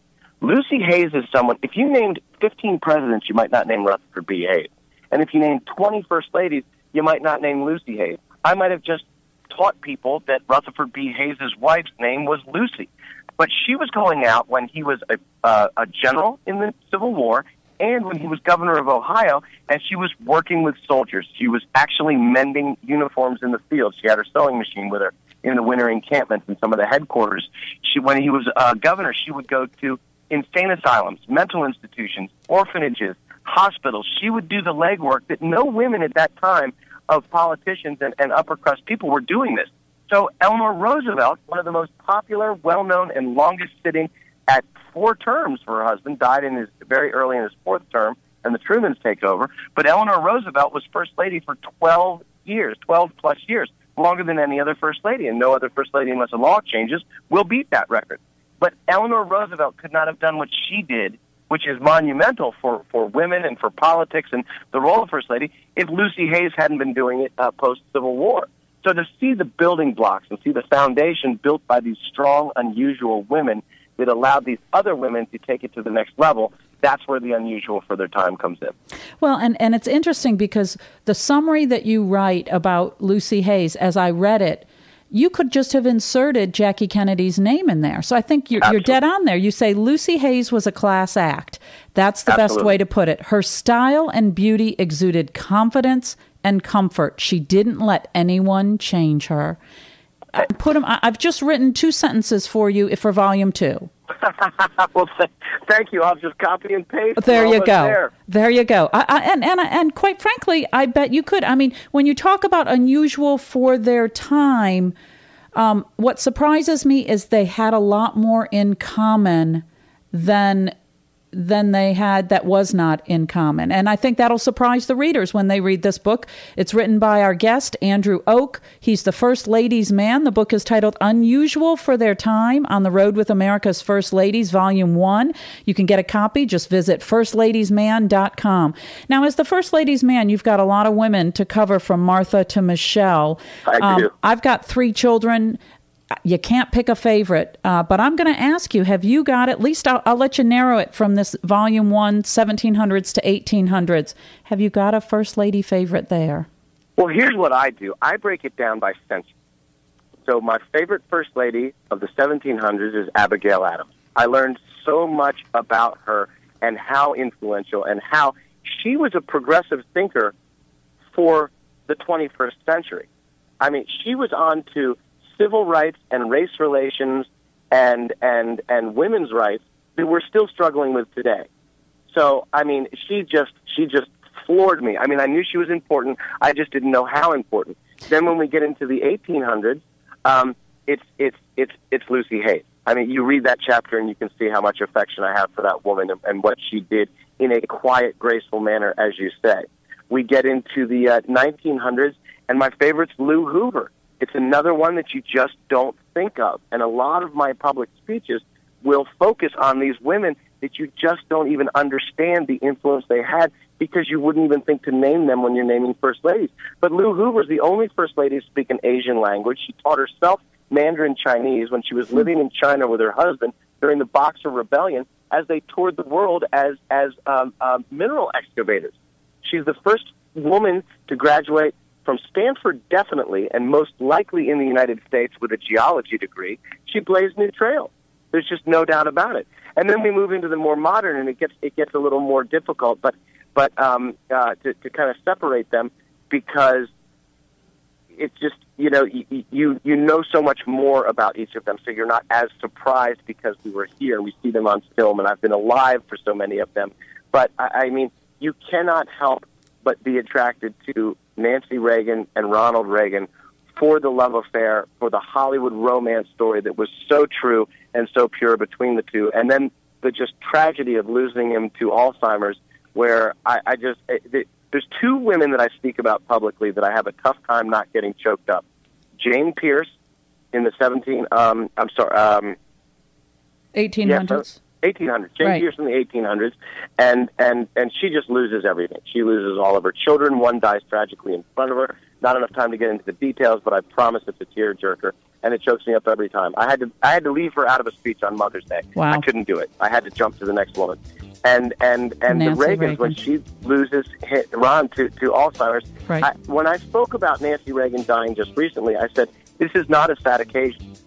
Lucy Hayes is someone. If you named 15 presidents, you might not name Rutherford B. Hayes. And if you named twenty first ladies, you might not name Lucy Hayes. I might have just taught people that Rutherford B. Hayes' wife's name was Lucy. But she was going out when he was a, uh, a general in the Civil War and when he was governor of Ohio, and she was working with soldiers. She was actually mending uniforms in the field. She had her sewing machine with her in the winter encampments in some of the headquarters. She, when he was uh, governor, she would go to insane asylums, mental institutions, orphanages, hospitals. She would do the legwork that no women at that time of politicians and, and upper crust people were doing this. So Eleanor Roosevelt, one of the most popular, well-known, and longest-sitting at four terms for her husband, died in his very early in his fourth term, and the Trumans take over. But Eleanor Roosevelt was first lady for 12 years, 12 plus years, longer than any other first lady, and no other first lady, unless a law changes, will beat that record. But Eleanor Roosevelt could not have done what she did, which is monumental for, for women and for politics and the role of First Lady, if Lucy Hayes hadn't been doing it uh, post Civil War. So to see the building blocks and see the foundation built by these strong, unusual women that allowed these other women to take it to the next level, that's where the unusual for their time comes in. Well, and, and it's interesting because the summary that you write about Lucy Hayes, as I read it, you could just have inserted Jackie Kennedy's name in there. So I think you're, you're, dead on there. You say Lucy Hayes was a class act. That's the Absolutely. best way to put it. Her style and beauty exuded confidence and comfort. She didn't let anyone change her. I put them. I've just written two sentences for you if for volume two. well, th- thank you. I'll just copy and paste. There you go. There. there. you go. I, I, and and and quite frankly, I bet you could. I mean, when you talk about unusual for their time, um, what surprises me is they had a lot more in common than than they had that was not in common. And I think that'll surprise the readers when they read this book. It's written by our guest, Andrew Och. He's the First Ladies Man. The book is titled Unusual for Their Time On the Road with America's First Ladies, Volume 1. You can get a copy. Just visit firstladiesman.com. Now, as the First Ladies Man, you've got a lot of women to cover from Martha to Michelle. I um. I've got three children you can't pick a favorite, uh, but I'm going to ask you have you got, at least I'll, I'll, let you narrow it from this volume one, 1700s to 1800s. Have you got a First Lady favorite there? Well, here's what I do I break it down by century. So, my favorite First Lady of the 1700s is Abigail Adams. I learned so much about her and how influential and how she was a progressive thinker for the 21st century. I mean, she was on to civil rights and race relations and and and women's rights that we're still struggling with today. So I mean, she just she just floored me. I mean, I knew she was important. I just didn't know how important. Then when we get into the 1800s, um, it's it's it's it's Lucy Hayes. I mean, you read that chapter and you can see how much affection I have for that woman and, and what she did in a quiet, graceful manner, as you say. We get into the uh, 1900s, and my favorite's Lou Hoover. It's another one that you just don't think of. And a lot of my public speeches will focus on these women that you just don't even understand the influence they had because you wouldn't even think to name them when you're naming first ladies. But Lou Hoover is the only first lady to speak an Asian language. She taught herself Mandarin Chinese when she was living in China with her husband during the Boxer Rebellion. as they toured the world as as um, um, mineral excavators. She's the first woman to graduate from Stanford, definitely, and most likely in the United States with a geology degree. She blazed new trails. There's just no doubt about it. And then we move into the more modern, and it gets it gets a little more difficult. But but um, uh, to, to kind of separate them because it's just you know you, you you know so much more about each of them, so you're not as surprised because we were here we see them on film, and I've been alive for so many of them. But I, I mean, you cannot help but be attracted to Nancy Reagan and Ronald Reagan for the love affair, for the Hollywood romance story that was so true and so pure between the two, and then the just tragedy of losing him to Alzheimer's, where I, I just it, there's two women that I speak about publicly that I have a tough time not getting choked up. Jane Pierce in the 17, um, I'm sorry, um, 1800s. 1800s. Jane Right. Pierce in the 1800s, and and and she just loses everything. She loses all of her children. One dies tragically in front of her. Not enough time to get into the details, but I promise it's a tearjerker, and it chokes me up every time. I had to I had to leave her out of a speech on Mother's Day. Wow. I couldn't do it. I had to jump to the next woman. And and and Nancy the Reagans Reagan. when she loses hit, Ron to to Alzheimer's. Right. I, when I spoke about Nancy Reagan dying just recently, I said this is not a sad occasion.